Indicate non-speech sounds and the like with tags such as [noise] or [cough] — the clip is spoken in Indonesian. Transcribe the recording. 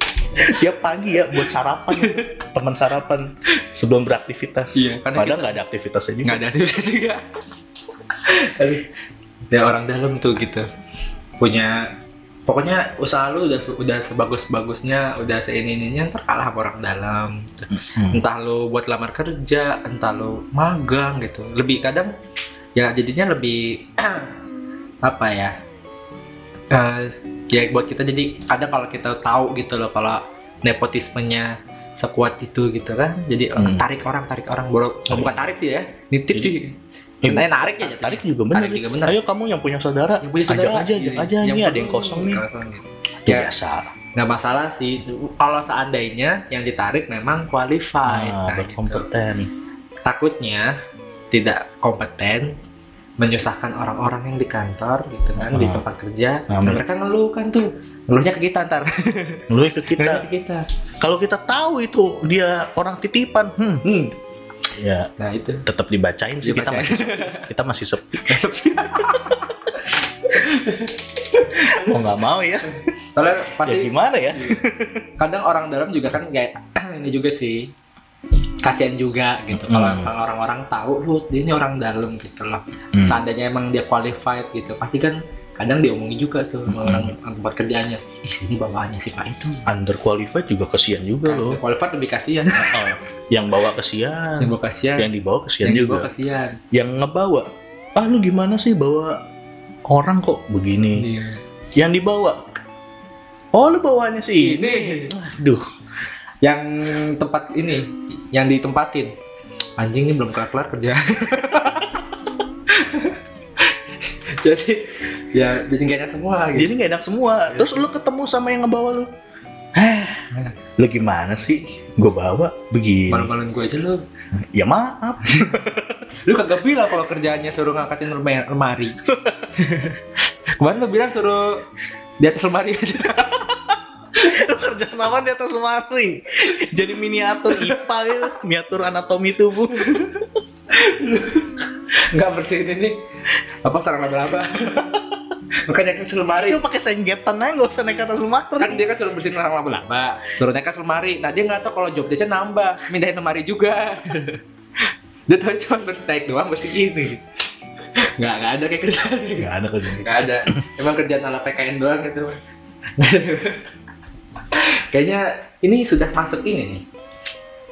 Tiap pagi ya buat [laughs] sarapan. Teman sarapan sebelum beraktivitas. Iya, karena Padahal nggak ada aktivitasnya juga. Nggak ada aktivitas juga. Aduh. Ya orang dalam tuh gitu. Punya pokoknya usaha lu udah udah sebagus-bagusnya, udah seini-ininya ntar kalah sama orang dalam. entah lo buat lamar kerja, entah lo magang gitu. [clears throat] Lebih kadang ya jadinya lebih apa ya? eh, ya buat kita jadi kadang kalau kita tahu gitu loh kalau nepotismenya sekuat itu gitu kan jadi eh, Hmm. tarik orang tarik orang Bro, Tarik. bukan tarik sih ya nitip Jadi- sih Eh, Eh, narik ya jatuhnya. Tarik juga bener. tarik juga bener Ayo kamu yang punya saudara, Yang punya saudara, ajak aja, ajak iya. aja. Ini ada yang kosong nih. Kosong gitu. Itu Ya. biasa. nggak masalah sih kalau seandainya yang ditarik memang qualified Nah, Nah, gitu. berkompeten. takutnya tidak kompeten menyusahkan orang-orang yang di kantor gitu kan di Ah. tempat kerja Nah, Dan mereka ngeluh kan tuh ngeluhnya ke kita ntar Lu ke ngeluhnya kita. ke kita Kalau kita tahu itu dia orang titipan, hmm, hmm. ya nah itu tetap dibacain sih Dibacain. kita masih kita masih [laughs] sepi. Mau nggak mau ya. soalnya Ya pasti gimana ya? kadang orang dalam juga kan kayak [clears throat] ini juga sih kasihan juga gitu kalau Mm. kalau orang-orang tahu lu dia ini orang dalam gitu loh Hmm. seandainya emang dia qualified gitu pasti kan kadang diomongin juga tuh sama Mm. orang tempat kerjaannya ih ini bawaannya si pak itu Under qualified juga kesian juga Kan, loh. qualified lebih kasihan Oh, yang bawa kesian, yang bawa kasihan yang dibawa kesian yang juga. dibawa kasihan Yang ngebawa, ah lu gimana sih bawa orang kok begini? Iya. Yang dibawa, oh lu bawaannya sih ini. ini Duh, yang tempat ini yang ditempatin anjing ini belum kelar kelar kerja [laughs] jadi ya jadi gak enak semua gitu jadi nggak enak semua. Terus lu ketemu sama yang ngebawa lu. Heh, lu gimana sih? Gue bawa malu begini. maluin gue aja lu Ya [laughs] maaf. lu kagak bilang kalau kerjaannya suruh ngangkatin lemari- lemari kemarin lu bilang suruh di atas lemari aja Lu kerjaan apa di atas lemari? Jadi miniatur IPA gitu. Miniatur anatomi tubuh. nggak bersihin ini apa sarang laba-laba makanya ke lemari Itu pakai senggetan aja nggak usah naik ke atas lemari. kan dia kan suruh bersihin sarang laba-laba suruh nekat lemari nah dia nggak tahu kalau job desknya nambah mindahin lemari juga dia tahu cuma bertaik doang bersihin ini nggak nggak ada kayak kerjaan Nggak ada kerjaan gitu. nggak ada [laughs] emang kerjaan ala PKN doang gitu kayaknya ini sudah masuk ini nih